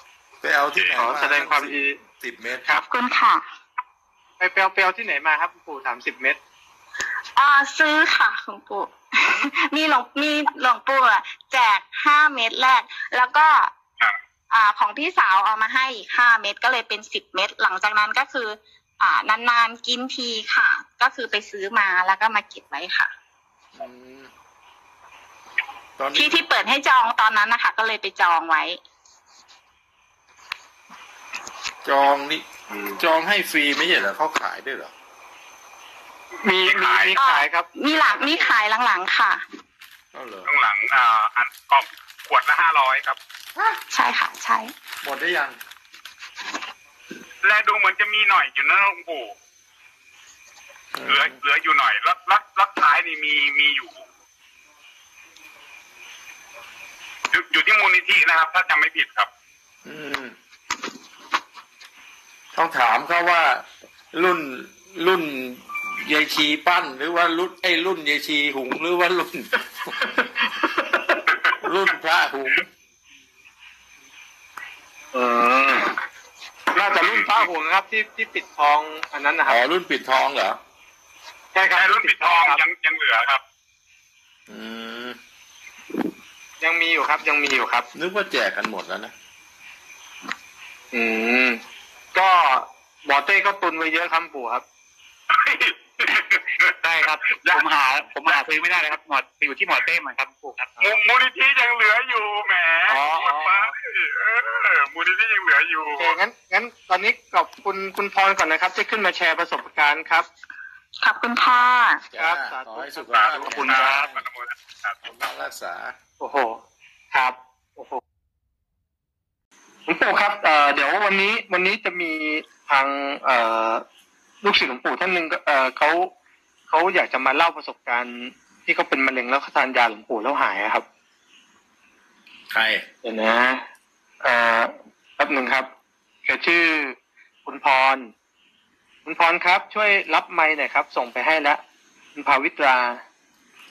ไปเอาที่ไหนขอแสดงความดีสิบเมตรครับขอบคุณค่ะ ไปเปลวเปลวที่ไหนมาครับคุณปู่สามสิบเมตรอ่าซื้อค่ะหลวงปู่มีหลวงมีหลวงปู่อะแจกห้าเม็ดแรก แล้วก็ครับ อ่าของพี่สาวเอามาให้อีกห้าเม็ดก็เลยเป็นสิบเม็ดหลังจากนั้นก็คือ อ่านานๆกินทีค่ะ ก็คือไปซื้อมาแล้วก็มาเก็บไว้ค่ะอืมตอนนี้ที่ที่เปิดให้จองตอนนั้นนะคะ ก็เลยไปจองไว้ จองนี่จองให้ฟรีไม่ใช่เหรอเขาขายด้วยเหรอมีมีมีขายครับ มีหลังมีขายหลังๆค่ะก็เหรอข้างหลังอ่าอันกล่อง ขวดละห้าร้อยครับ ใช่ค่ะ ใช่ หมดได้ยัง และดูเหมือนจะมีหน่อยอยู่นะหลวงปู่เหลือเหลืออยู่หน่อยแล้วแล้วแล้วท้ายนี่มีมีอยู่อยู่อยู่ที่มูลนิธินะครับ ถ้าจำไม่ผิดครับ อืม ต้องถามเขาว่า รุ่นรุ่นยายชีปั้น หรือว่ารุ่นไอ้รุ่นยายชีหุงหรือว่ารุ่น รุ่นพระหุงเออน่าจะรุ่นพระหงส์ครับ ที่ที่ปิดทองอันนั้นนะคอ๋รัอบรุ่นปิดทองเหรอใช่ครับแต่รุ่นปิดทองครับยังยังเหลือครับ อืมยังมีอยู่ครับ ยังมีอยู่ครับ นึกว่าแจกกันหมดแล้วนะอืมก็หมอเต้ก็ตุนไว้เยอะครับปู่ครับได้ ครับผมหาผมหาซื้อไม่ได้เลยครับหมออยู่ที่หมอเต้เหมือนครับปู่ครับ มูมูลนิธิยังเหลืออยู่แหมอ๋ออ๋อเออมูลนิธิยังเหลืออยู่ โอเคงั้นงั้นตอนนี้ขอบคุณคุณพรก่อนนะครับ ที่ขึ้นมาแชร์ประสบการณ์ครับ ขอบคุณค่ะ ครับจ้าสาธุขอให้สุขสาภาพธุแข็งคุณแงครับอนุโมทนาสาธุบำรุงรักษา โอ้โห ครับโอ้โหหลวงปู่ครับเอ่อเดี๋ยววันนี้วันนี้จะมีทางเอ่อลูกศิษย์หลวงปู่ท่านหนึ่งก็เอ่อเขา เขาอยากจะมาเล่าประสบการณ์ที่เขาเป็นมะเร็งแล้วเขาทานยาหลวงปู่แล้วหายอะครับ ใครเดี๋ยวนะเอ่อแป๊บหนึ่งครับแกชื่อคุณพร คุณพรครับ ช่วยรับไมค์หน่อยครับ ส่งไปให้แล้วคุณภาวิตรา